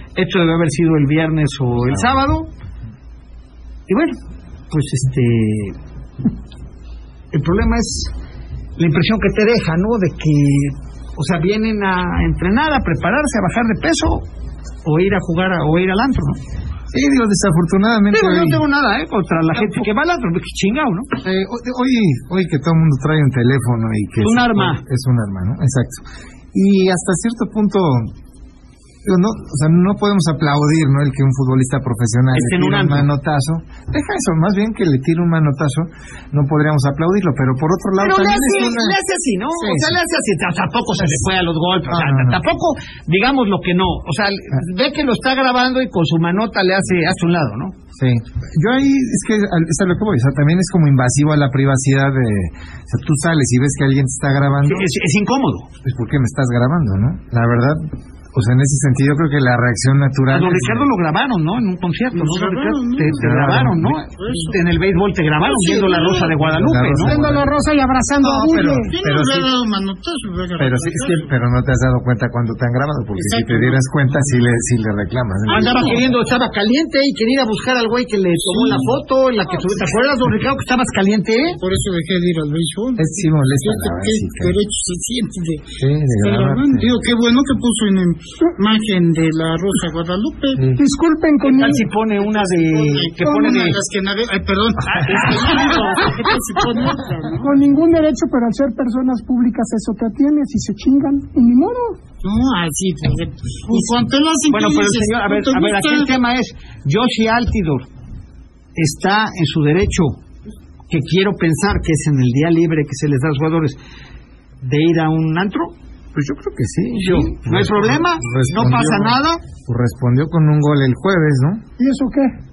esto debe haber sido el viernes o el sábado. Y bueno, pues este. El problema es la impresión que te deja, ¿no? De que, o sea, vienen a entrenar, a prepararse, a bajar de peso, o ir a jugar, a- o ir al antro, ¿no? Sí, digo, desafortunadamente... Digo, yo no hoy- tengo nada, ¿eh? Contra la gente que va al antro, que chingado, ¿no? Eh, hoy, hoy que todo el mundo trae un teléfono y que... Un se arma. Es un arma, ¿no? Exacto. Y hasta cierto punto, digo, no, o sea, no podemos aplaudir, ¿no? El que un futbolista profesional le tire un manotazo. Deja eso, más bien que le tire un manotazo, no podríamos aplaudirlo, pero por otro lado Pero le también hace, es una... le hace así, ¿no? Sí, o sea, le hace así. Tampoco se le fue a los golpes. o sea, Ah, no, no. tampoco, digamos lo que no. O sea, ve que lo está grabando y con su manota le hace hace un lado, ¿no? Sí. Yo ahí, es que es a lo que voy, o sea, también es como invasivo a la privacidad de... O sea, tú sales y ves que alguien te está grabando, Es, es incómodo. pues ¿por qué me estás grabando, no? La verdad, o sea, en ese sentido yo creo que la reacción A natural... don es- Ricardo lo grabaron, ¿no? En un concierto, ¿no? Don. Te, te grabaron, ¿no? En el béisbol te grabaron Sí, viendo la Rosa de la Guadalupe, Rosa ¿no? Viendo la rosa y abrazando No, a pero- pero sí- a Pero sí, es que, pero no te has dado cuenta cuando te han grabado, porque si te dieras cuenta, sí le, sí le reclamas. ¿no? Andaba queriendo, estaba caliente y quería ir a buscar al güey que le tomó la foto, en la que subió. ¿Te acuerdas, don Ricardo, que estabas caliente? eh? Por eso dejé de ir al béisbol. Es sí molesta, la qué verdad, derecho se siente de Sí, de. Digo, qué bueno que puso en imagen de la Rosa Guadalupe. Sí. Disculpen ¿Qué con tal si pone una de... que Pon pone de... las que nave- Ay, perdón. ¿Qué tal si pone otra, no? con ningún derecho, pero al ser personas públicas eso te atiene, si se chingan, y ni modo. No, así. pues, Y cuando te lo hacen, Bueno, ¿qué pero señor, a ver, ¿No te a ver, aquí el tema es, Yoshi Altidor está en su derecho, que quiero pensar que es en el día libre que se les da a los jugadores, de ir a un antro. Pues yo creo que sí. Yo, no hay problema, no pasa nada. Pues respondió con un gol el jueves, ¿no? ¿Y eso qué?